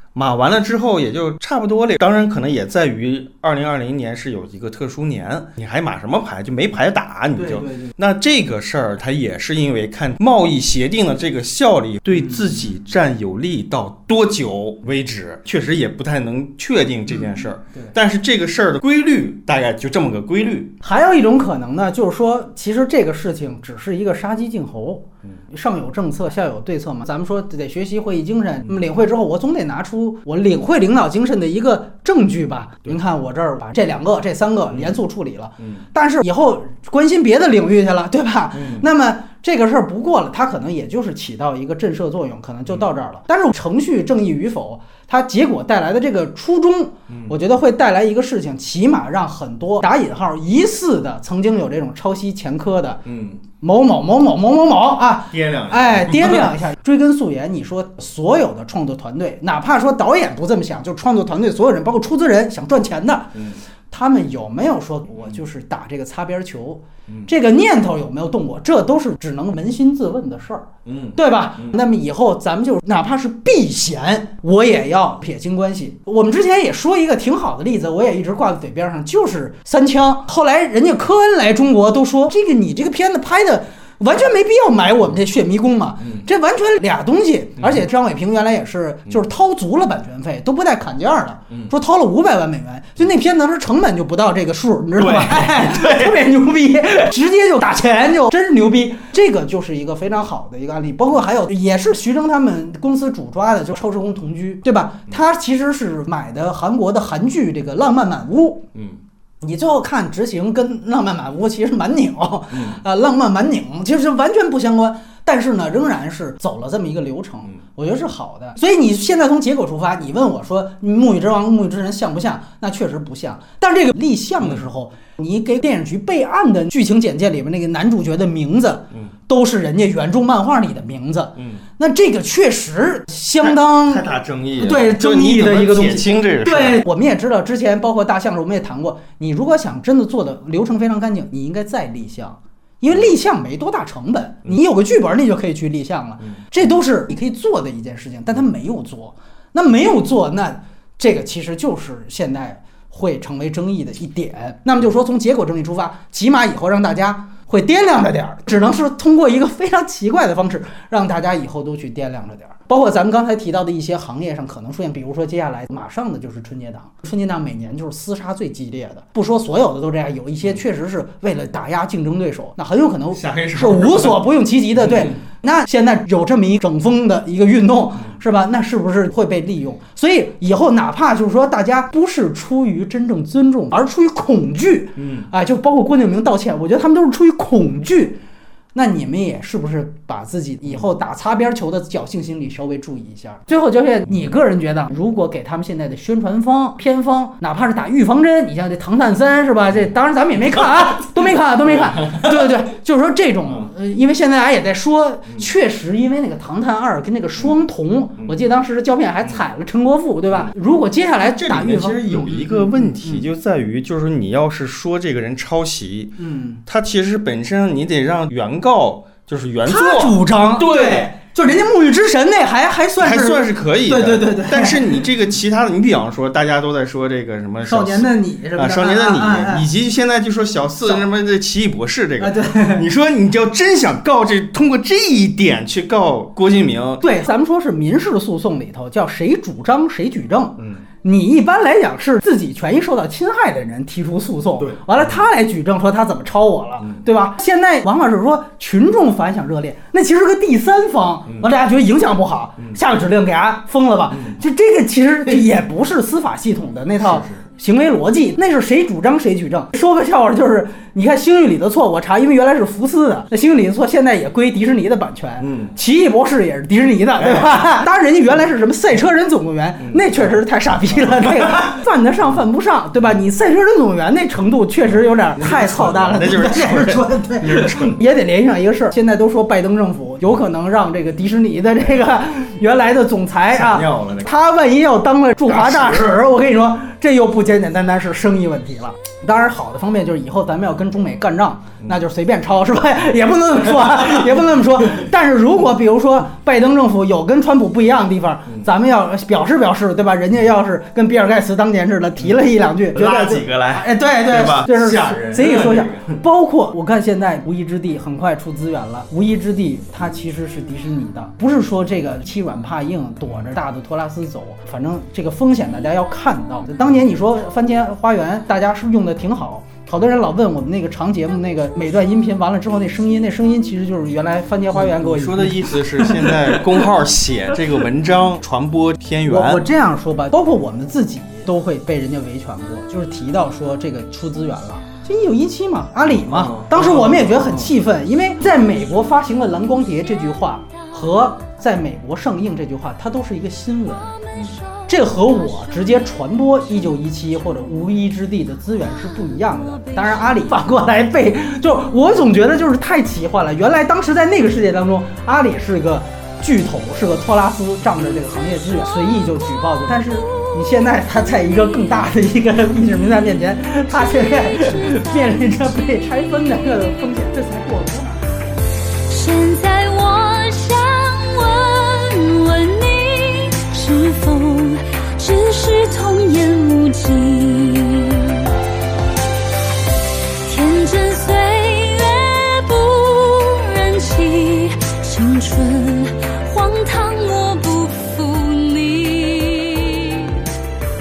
码完了之后也就差不多了，当然可能也在于二零二零年是有一个特殊年，你还码什么牌就没牌打，你对就对对对那这个事儿，它也是因为看贸易协定的这个效力对自己占有利到多久为止，确实也不太能确定这件事儿。嗯对但是这个事儿的规律大概就这么个规律。还有一种可能呢，就是说，其实这个事情只是一个杀鸡儆猴。上有政策，下有对策嘛。咱们说得学习会议精神，那么领会之后，我总得拿出出我领会领导精神的一个证据吧。您看我这儿把这两个、这三个严肃处理了，嗯但是以后关心别的领域去了，对吧？嗯那么这个事儿不过了，它可能也就是起到一个震慑作用，可能就到这儿了。嗯但是程序正义与否，它结果带来的这个初衷，嗯我觉得会带来一个事情，起码让很多打引号疑似的曾经有这种抄袭前科的嗯，某某某某某某某啊，掂量一下，哎，掂量一 下，追根溯源，你说所有的创作团队，哪怕说导演不这么想，就创作团队所有人，包括出资人想赚钱的，嗯他们有没有说我就是打这个擦边球，嗯这个念头有没有动过？这都是只能扪心自问的事儿，嗯对吧？嗯那么以后咱们就哪怕是避嫌，我也要撇清关系。我们之前也说一个挺好的例子，我也一直挂在嘴边上，就是三枪。后来人家科恩来中国都说，这个你这个片子拍的。完全没必要买我们这血迷宫嘛，嗯这完全俩东西，嗯而且张伟平原来也是，嗯就是掏足了版权费，都不带砍价的，嗯说掏了五百万美元，就那片当时成本就不到这个数，你知道吗？哎特别牛逼， 直接就打钱，就真是牛逼。这个就是一个非常好的一个案例，包括还有也是徐峥他们公司主抓的，就超时空同居，对吧？他其实是买的韩国的韩剧这个《浪漫满屋》，嗯你最后看执行跟《浪漫满屋》其实蛮拧，啊、嗯浪漫蛮拧其实完全不相关，但是呢，仍然是走了这么一个流程嗯，我觉得是好的。所以你现在从结果出发，你问我说《沐浴之王》《沐浴之神》像不像？那确实不像。但是这个立项的时候，嗯你给电影局备案的剧情简介里面那个男主角的名字，嗯都是人家原著漫画里的名字，嗯，那这个确实相当太大争议了，对就争你议的怎么一个东西解清这个事儿，对，我们也知道，之前包括大象时候，我们也谈过，你如果想真的做的流程非常干净，你应该再立项，因为立项没多大成本，你有个剧本，你就可以去立项了嗯，这都是你可以做的一件事情，但他没有做，那没有做，那这个其实就是现在会成为争议的一点。那么就说从结果争议出发，起码以后让大家。会掂量着点儿，只能是通过一个非常奇怪的方式，让大家以后都去掂量着点儿。包括咱们刚才提到的一些行业上可能出现，比如说接下来马上的就是春节档，春节档每年就是厮杀最激烈的，不说所有的都这样，有一些确实是为了打压竞争对手，那很有可能下黑手是无所不用其极的。对，那现在有这么一整风的一个运动，是吧？那是不是会被利用？所以以后哪怕就是说大家不是出于真正尊重，而是出于恐惧，嗯啊，就包括郭敬明道歉，我觉得他们都是出于恐惧。那你们也是不是把自己以后打擦边球的侥幸心理稍微注意一下？最后，教练，你个人觉得，如果给他们现在的宣传方偏方，哪怕是打预防针，你像这《唐探三》是吧？这当然咱们也没看啊，都没看啊，都没 看。对对对，就是说这种，嗯呃，因为现在大家也在说，确实因为那个《唐探二》跟那个双瞳嗯，我记得当时胶片还采了陈国富，对吧？如果接下来这打里预面其防，嗯实有一个问题，就在于，就是你要是说这个人抄袭，嗯，他其实本身上你得让原告就是原作他主张对，就人家沐浴之神那还还算还是算是可以的，对对对对但是你这个其他的，你比方说大家都在说这个什么少年的你是吧？啊，少年的你，啊啊啊以及现在就说小四少什么这奇异博士这个，啊对你说你就真想告这，通过这一点去告郭敬明，对，咱们说是民事诉讼里头叫谁主张谁举证。嗯，你一般来讲是自己权益受到侵害的人提出诉讼，对完了他来举证说他怎么抄我了，嗯对吧？现在往往是说群众反响热烈，那其实是个第三方，嗯完了大家觉得影响不好，下个指令给他封了吧。就这个其 实也不是司法系统的那套是是行为逻辑，那是谁主张谁举证。说个笑话就是，你看《星域》里的错，我查，因为原来是福斯的，那《星域》里的错现在也归迪士尼的版权，嗯哎《奇异博士》也是迪士尼的，对吧？ 当然，人家原来是什么《赛车人总动员》，嗯那确实是太傻逼 了，那个犯得上犯不上，对吧？你《赛车人总动员》那程度确实有点太操蛋了，那就是蠢蠢，对，也得联系上一个事儿。现在都说拜登政府有可能让这个迪士尼的这个原来的总裁啊吓，尿了那个他万一要当了驻华大使，我跟你说，这又不简简单单是生意问题了。嗯当然，好的方面就是以后咱们要跟中美干仗，那就随便抄是吧？ 也不能这么说 啊，也不能这么说。嗯但是如果比如说拜登政府有跟川普不一样的地方，嗯咱们要表示表示，对吧？人家要是跟比尔盖茨当年似的提了一两句，觉拉得几个来，哎，对对吧就是吓人啊谁也说一下这，包括我看现在《无依之地》很快出资源了，《无依之地》它其实是迪士尼的，不是说这个欺软怕硬，躲着大的托拉斯走，反正这个风险大家要看到。当年你说《番茄花园》，大家是用的挺好。好多人老问我们那个长节目那个每段音频完了之后那声音，那声音其实就是原来番茄花园给我你说的意思是，现在公号写这个文章传播偏我我远，这样说吧，包括我们自己都会被人家维权过，就是提到说这个出资源了。就一九一七嘛，阿里嘛嗯，当时我们也觉得很气愤，因为在美国发行了蓝光碟这句话和在美国上映这句话，它都是一个新闻。这和我直接传播一九一七或者无一之地的资源是不一样的。当然，阿里反过来被就我总觉得就是太奇幻了。原来当时在那个世界当中，阿里是个巨头，是个托拉斯，仗着这个行业资源随意就举报的。但是你现在他在一个更大的一个意识名单面前，他现在面临着被拆分的这个风险，这才过分。啊现在我想问问你，是否只是童言无忌？天真岁月不忍欺，青春荒唐我不负你。